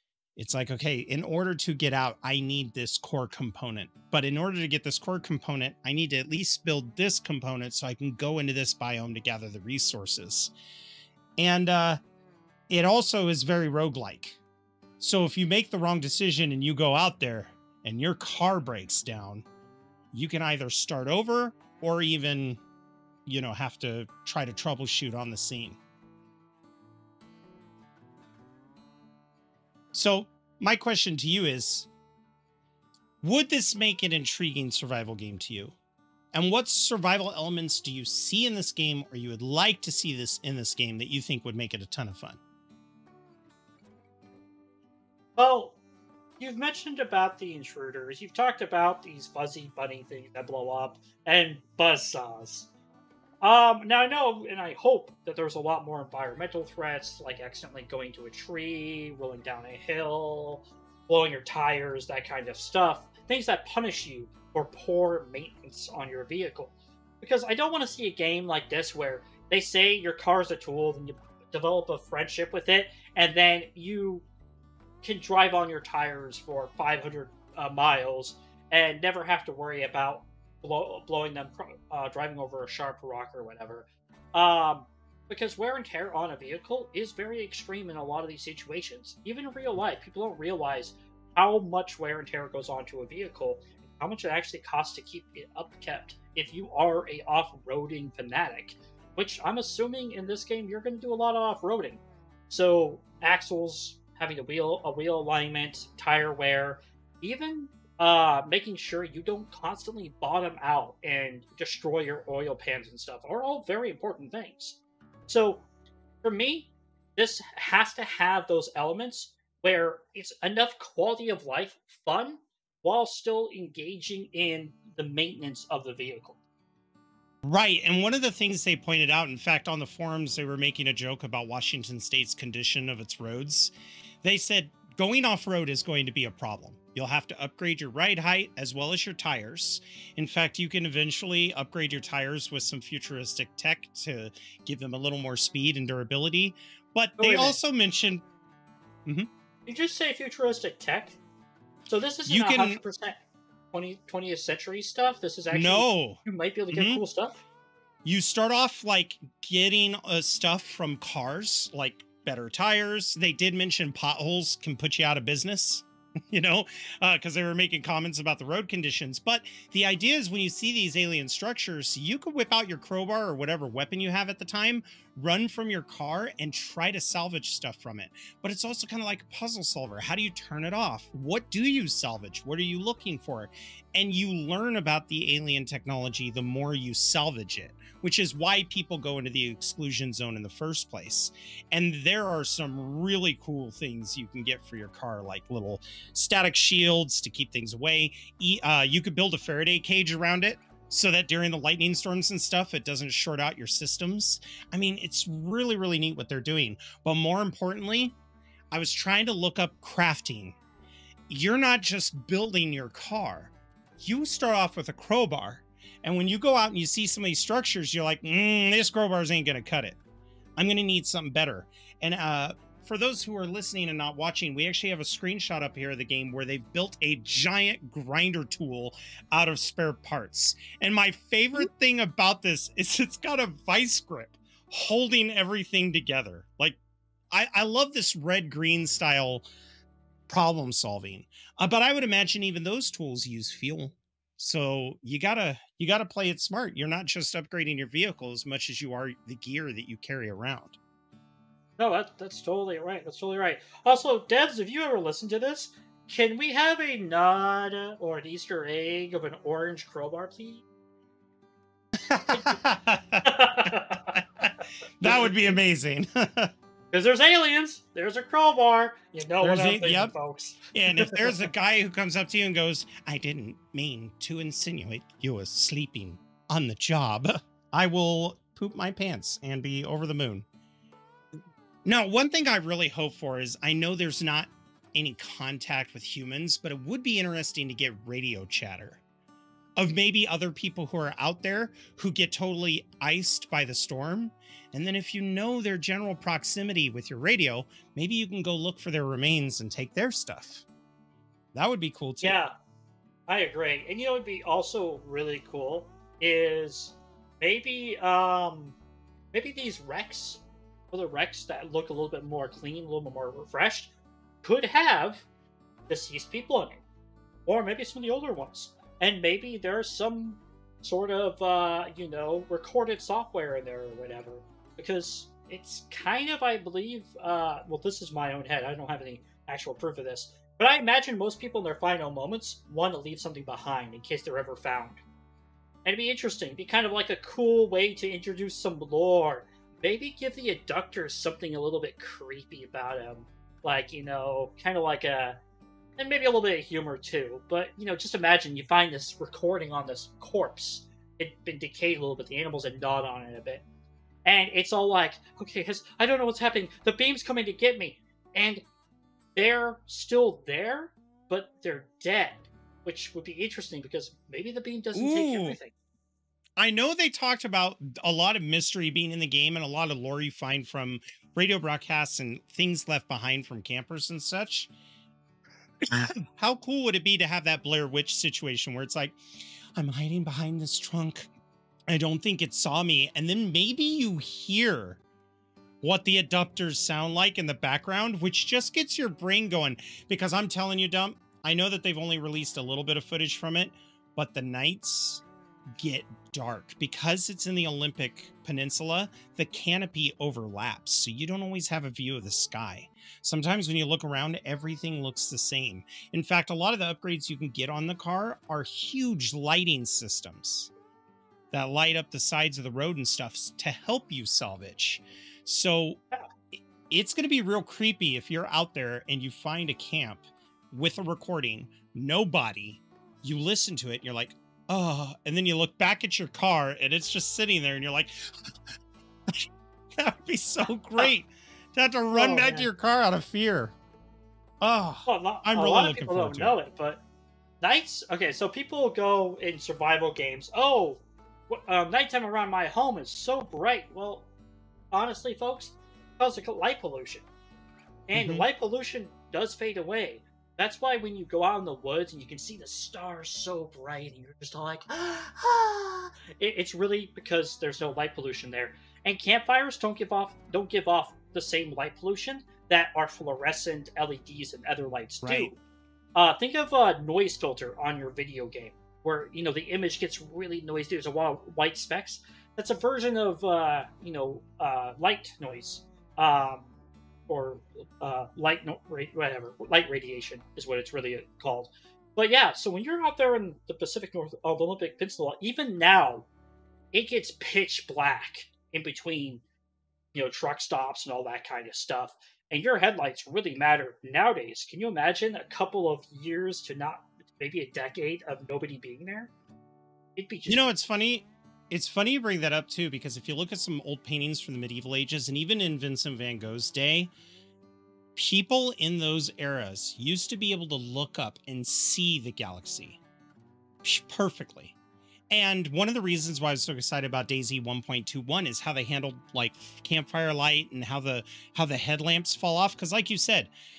It's like, okay, in order to get out, I need this core component. But in order to get this core component, I need to at least build this component so I can go into this biome to gather the resources. And uh, it also is very roguelike. So if you make the wrong decision and you go out there and your car breaks down, you can either start over or even, you know, have to try to troubleshoot on the scene. So, my question to you is Would this make an intriguing survival game to you? And what survival elements do you see in this game or you would like to see this in this game that you think would make it a ton of fun? Well, you've mentioned about the intruders. You've talked about these fuzzy bunny things that blow up and buzz saws. Um, now I know and I hope that there's a lot more environmental threats, like accidentally going to a tree, rolling down a hill, blowing your tires, that kind of stuff. Things that punish you for poor maintenance on your vehicle. Because I don't want to see a game like this where they say your car's a tool, and you develop a friendship with it, and then you can drive on your tires for 500 uh, miles and never have to worry about blow, blowing them, uh, driving over a sharp rock or whatever. Um, because wear and tear on a vehicle is very extreme in a lot of these situations. Even in real life, people don't realize how much wear and tear goes onto a vehicle, how much it actually costs to keep it upkept if you are a off-roading fanatic. Which I'm assuming in this game you're going to do a lot of off-roading. So axles, having a wheel, a wheel alignment, tire wear, even uh, making sure you don't constantly bottom out and destroy your oil pans and stuff are all very important things. So, for me, this has to have those elements where it's enough quality of life fun while still engaging in the maintenance of the vehicle. Right. And one of the things they pointed out, in fact, on the forums, they were making a joke about Washington State's condition of its roads. They said going off road is going to be a problem. You'll have to upgrade your ride height as well as your tires. In fact, you can eventually upgrade your tires with some futuristic tech to give them a little more speed and durability. But they also mentioned. Mm-hmm. You just say futuristic tech? So this isn't you can, 100% 20, 20th century stuff? This is actually. No. You might be able to get mm-hmm. cool stuff? You start off like getting uh, stuff from cars, like better tires. They did mention potholes can put you out of business. you know, because uh, they were making comments about the road conditions. But the idea is when you see these alien structures, you could whip out your crowbar or whatever weapon you have at the time, run from your car, and try to salvage stuff from it. But it's also kind of like a puzzle solver. How do you turn it off? What do you salvage? What are you looking for? And you learn about the alien technology the more you salvage it which is why people go into the exclusion zone in the first place. And there are some really cool things you can get for your car, like little static shields to keep things away. Uh, you could build a Faraday cage around it so that during the lightning storms and stuff, it doesn't short out your systems. I mean, it's really, really neat what they're doing. But more importantly, I was trying to look up crafting. You're not just building your car, you start off with a crowbar. And when you go out and you see some of these structures, you're like, mm, this crowbars ain't going to cut it. I'm going to need something better. And uh, for those who are listening and not watching, we actually have a screenshot up here of the game where they've built a giant grinder tool out of spare parts. And my favorite thing about this is it's got a vice grip holding everything together. Like, I, I love this red green style problem solving. Uh, but I would imagine even those tools use fuel. So you gotta you gotta play it smart. You're not just upgrading your vehicle as much as you are the gear that you carry around. No, that, that's totally right. That's totally right. Also, Devs, if you ever listen to this, can we have a nod or an Easter egg of an orange crowbar, please? that would be amazing. Because there's aliens, there's a crowbar. You know There's what I'm thinking, yep. folks. and if there's a guy who comes up to you and goes, I didn't mean to insinuate you were sleeping on the job, I will poop my pants and be over the moon. Now, one thing I really hope for is I know there's not any contact with humans, but it would be interesting to get radio chatter of maybe other people who are out there who get totally iced by the storm. And then if you know their general proximity with your radio, maybe you can go look for their remains and take their stuff. That would be cool too. Yeah, I agree. And you know, what would be also really cool is maybe um maybe these wrecks, other wrecks that look a little bit more clean, a little bit more refreshed, could have deceased people in it, or maybe some of the older ones, and maybe there's some sort of uh you know recorded software in there or whatever, because it's kind of I believe uh well this is my own head. I don't have any actual proof of this. But I imagine most people in their final moments want to leave something behind in case they're ever found. And it'd be interesting, it'd be kind of like a cool way to introduce some lore. Maybe give the abductors something a little bit creepy about them. Like, you know, kind of like a. And maybe a little bit of humor too. But, you know, just imagine you find this recording on this corpse. It'd been decayed a little bit, the animals had gnawed on it a bit. And it's all like, okay, I don't know what's happening. The beam's coming to get me. And they're still there, but they're dead, which would be interesting because maybe the beam doesn't take everything. I know they talked about a lot of mystery being in the game and a lot of lore you find from radio broadcasts and things left behind from campers and such. Ah. How cool would it be to have that Blair Witch situation where it's like, I'm hiding behind this trunk. I don't think it saw me. And then maybe you hear what the abductors sound like in the background, which just gets your brain going. Because I'm telling you, Dump, I know that they've only released a little bit of footage from it, but the nights get dark because it's in the Olympic Peninsula. The canopy overlaps, so you don't always have a view of the sky. Sometimes when you look around, everything looks the same. In fact, a lot of the upgrades you can get on the car are huge lighting systems that light up the sides of the road and stuff to help you salvage. So it's going to be real creepy if you're out there and you find a camp with a recording, no body, you listen to it, and you're like, oh, and then you look back at your car and it's just sitting there and you're like, that would be so great to have to run Oh, back man. to your car out of fear. Oh, Well, a lot, I'm a really lot of looking people forward don't to know it, but nights. Okay, so people go in survival games. Oh, um, nighttime around my home is so bright. Well, honestly, folks, because of light pollution, and Mhm. light pollution does fade away. That's why when you go out in the woods and you can see the stars so bright, and you're just all like, ah, it, it's really because there's no light pollution there. And campfires don't give off don't give off the same light pollution that our fluorescent LEDs and other lights Right. do. Uh, think of a noise filter on your video game, where you know the image gets really noisy. There's a lot of white specks. That's a version of uh, you know uh, light noise, um, or uh, light no- whatever light radiation is what it's really called. But yeah, so when you're out there in the Pacific North of the Olympic Peninsula, even now, it gets pitch black in between, you know, truck stops and all that kind of stuff. and your headlights really matter nowadays. Can you imagine a couple of years to not maybe a decade of nobody being there? It'd be just You know, it's funny. It's funny you bring that up too, because if you look at some old paintings from the medieval ages, and even in Vincent van Gogh's day, people in those eras used to be able to look up and see the galaxy perfectly. And one of the reasons why I was so excited about DayZ 1.21 is how they handled like campfire light and how the how the headlamps fall off. Because, like you said,